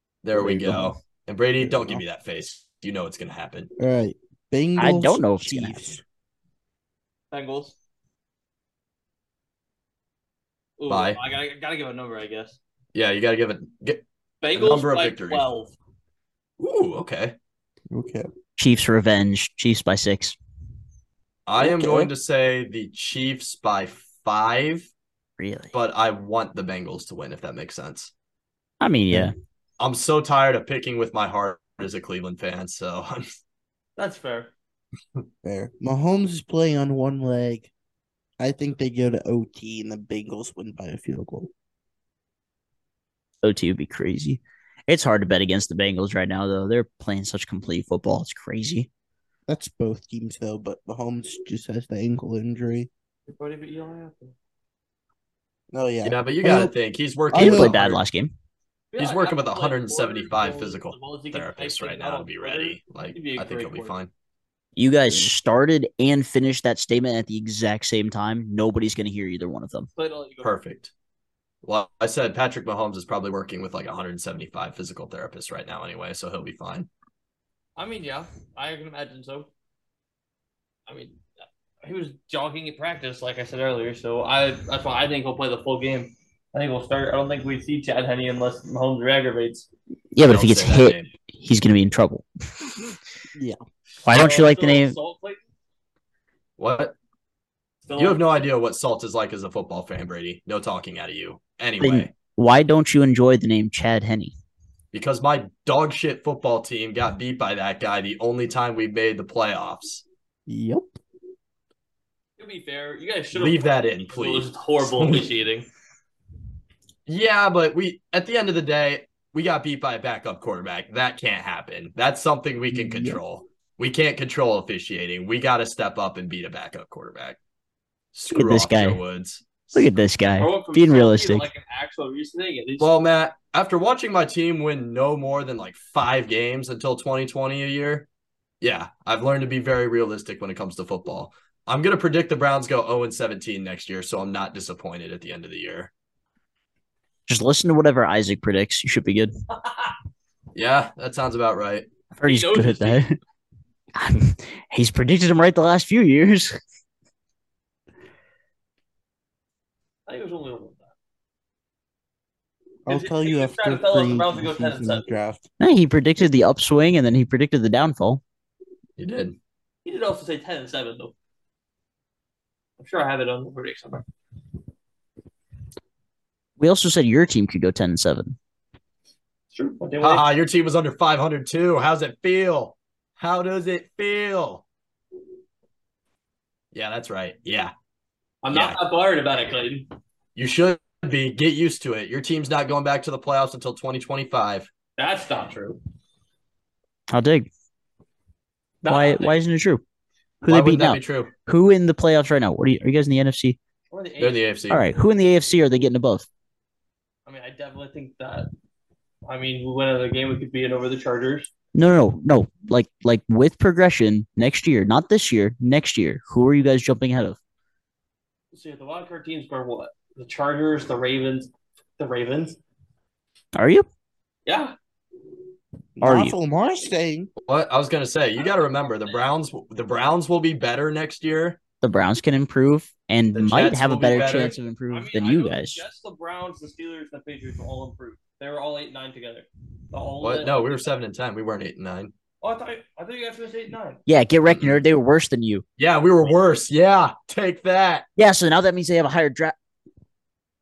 There we There you go. go. And Brady, There don't you give go. me that face. You know it's gonna happen. All right. Bengals. I don't know if it's gonna Chiefs. Bengals. Ooh, Bye. I gotta, I gotta give a number, I guess. Yeah, you gotta give it. Get, Bengals number of by victories. 12. ooh, okay. Okay. Chiefs revenge. Chiefs by six. I am Okay. going to say the Chiefs by five. Really? but I want the Bengals to win, if that makes sense. I mean, yeah. I'm so tired of picking with my heart as a Cleveland fan. So I'm That's fair. Fair. Mahomes is playing on one leg. I think they go to OT and the Bengals win by a field goal. OT would be crazy. It's hard to bet against the Bengals right now, though. They're playing such complete football. It's crazy. That's both teams though, but Mahomes just has the ankle injury. Everybody but Eli Apple. Oh yeah. you know, but you I got to hope- think he's I working. He know. with played a bad hundred last game. He's Yeah, working with I- I 175 played physical as well as he can Therapist play right now to football. be ready. Like He'd be a I great think he'll be fine. quarterback. You guys started and finished that statement at the exact same time. Nobody's going to hear either one of them. But I'll let you go. Perfect. Well, I said Patrick Mahomes is probably working with like 175 physical therapists right now, anyway, so he'll be fine. I mean, yeah, I can imagine so. I mean, he was jogging at practice, like I said earlier. So I that's why I think he'll play the full game. I think we'll start. I don't think we see Chad Henney unless Mahomes re-aggravates. Yeah, but if Don't he gets say that hit, name. he's going to be in trouble. Yeah. Why don't you Uh, like the so name? Salt Lake? What? Still You have no idea what salt is like as a football fan, Brady. No talking out of you. Then Anyway, why don't you enjoy the name Chad Henney? because my dog shit football team got beat by that guy the only time we made the playoffs. Yep. To be fair, you guys should Leave that in, please. It was horrible officiating. Yeah, but we at the end of the day, we got beat by a backup quarterback. That can't happen. That's something we can Yep. control. We can't control officiating. We got to step up and beat a backup quarterback. Screw this off, guy. Joe Woods. Look at this guy. I went from Being something to, realistic. Like an actual reasoning. At least Well, Matt, after watching my team win no more than like five games until 2020 a year, yeah, I've learned to be very realistic when it comes to football. I'm going to predict the Browns go 0 17 next year, so I'm not disappointed at the end of the year. Just listen to whatever Isaac predicts. You should be good. Yeah, that sounds about right. I've heard He he's knows good at his that. he's predicted him right the last few years. I think it was only one. time. I'll If- tell if you you after try to tell us the pre- Browns to go 10 and season seven. draft. Eh, he predicted the upswing and then he predicted the downfall. You did. He did also say ten and seven though. I'm sure I have it on the verdict somewhere. We also said your team could go ten and seven. It's true. But they were- Haha, your team was under 500 too. How's it feel? How does it feel? Yeah, that's right. Yeah, I'm not Yeah. that worried about it, Clayton. you should be. Get used to it. Your team's not going back to the playoffs until 2025. That's not true. I'll dig. Not why? that- Why isn't it true? Who Why they beat wouldn't that now? be true? Who in the playoffs right now? What are you? Are you guys in the NFC? Or the They're in eight. the AFC. All right. Who in the AFC are they getting above? I mean, I definitely think that. I mean, we win another game. We could beat it over the Chargers. No, no, no, no. Like, like with progression next year, not this year. Next year, who are you guys jumping ahead of? So yeah, the wild card teams were what? The Chargers, the Ravens, the Ravens. Are you? Yeah, Are Not you? for Lamar staying. What I was gonna say, you got to remember the Browns. The Browns will be better next year. The Browns can improve and The might Jets have a will be better, better. chance of I improvement mean, than I know you the guys. Jets, the Browns, the Steelers, the Patriots all improved. They were all eight nine together. The all What? No, we were seven and ten. We weren't eight and nine. Oh, I thought I thought you guys were eight nine. Yeah, get wrecked, nerd. They were worse than you. Yeah, we were worse. Yeah, take that. Yeah, so now that means they have a higher oh. draft.